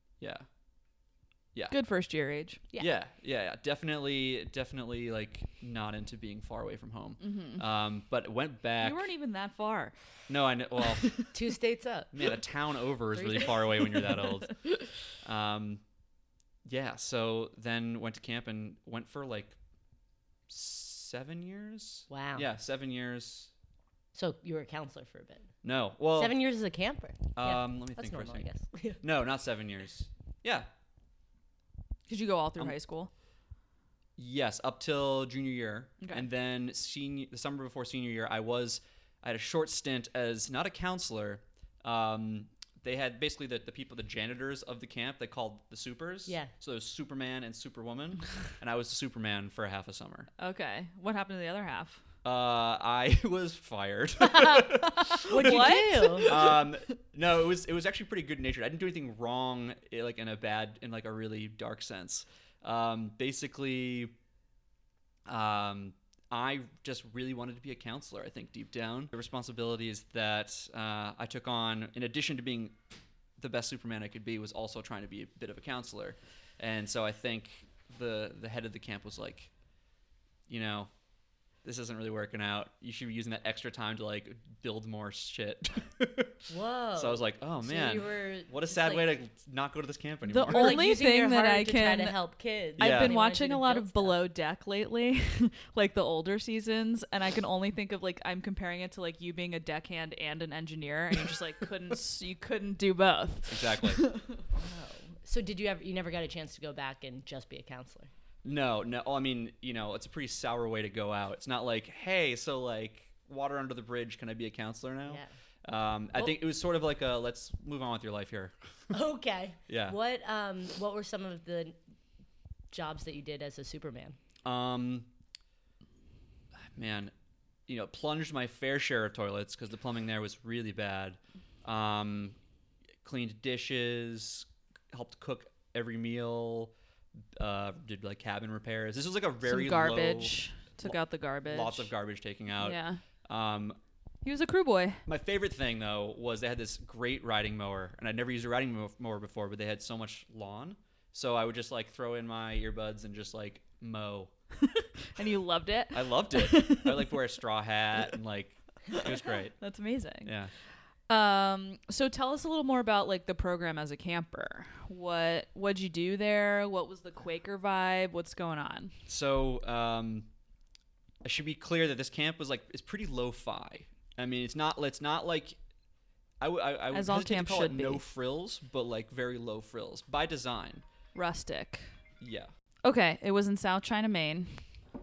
Yeah. Yeah. Good first year age. Yeah. yeah, yeah, yeah. Definitely, definitely like not into being far away from home. Mm-hmm. Um, but went back. Mm-hmm. You weren't even that far. no, I know. Well, Two states up. man, a town over is Three really far away when you're that old. Um, yeah. So then went to camp and went for like seven years. Wow. Yeah, seven years. So you were a counselor for a bit. No, well, Seven years as a camper. Yeah. Um, let me That's think normal, for a I second. guess. No, not seven years. Yeah. Did you go all through Um, high school? Yes, up till junior year, Okay. and then senior the summer before senior year, I was I had a short stint as not a counselor. Um, they had basically the, the people, the janitors of the camp, they called the supers. Yeah. So there was Superman and Superwoman, and I was the Superman for half a summer. Okay. What happened to the other half? Uh, I was fired. What'd you What? do? um, no, it was it was actually pretty good natured. I didn't do anything wrong, eh, like in a bad, in like a really dark sense. Um, basically, um, I just really wanted to be a counselor. I think deep down, the responsibilities that uh, I took on, in addition to being the best Superman I could be, was also trying to be a bit of a counselor. And so I think the the head of the camp was like, you know. This isn't really working out. You should be using that extra time to like build more shit. Whoa. So I was like, oh So man, you were what a just, sad like- way to not go to this camp The anymore. Or, like, Only using your thing that heart I to try to can- help kids. Yeah. I've been They wanted you watching to a lot build of Below Deck lately, like the older seasons, and I can only think of like I'm comparing it to like you being a deckhand and an engineer, and you just like couldn't s- you couldn't do both. exactly. stuff. Oh. So did you ever? You never got a chance to go back and just be a counselor. No, no. oh, I mean, you know, it's a pretty sour way to go out. It's not like, hey, so like water under the bridge. Can I be a counselor now? Yeah. Um, I think it was sort of like a let's move on with your life here. Okay. Yeah. What um What were some of the jobs that you did as a Superman? Um, man, you know, plunged my fair share of toilets because the plumbing there was really bad. Um, cleaned dishes, helped cook every meal, uh, did like cabin repairs. This was like a very Some low- garbage. Took lo- out the garbage. lots of garbage taking out. Yeah. Um, He was a crew boy. my favorite thing though was they had this great riding mower, and I'd never used a riding mo- mower before, but they had so much lawn, so I would just like throw in my earbuds and just like mow and you loved it. I loved it. I would, like wear a straw hat and like it was great. That's amazing. Yeah. Um, so tell us a little more about like the program as a camper. What what'd you do there? What was the Quaker vibe? What's going on? So um, I should be clear that this camp was like it's pretty lo-fi. I mean, it's not it's not like I would I, I would As all hesitate to camp call should it be. no frills, but like very low frills by design. Rustic. Yeah. Okay, it was in South China, Maine.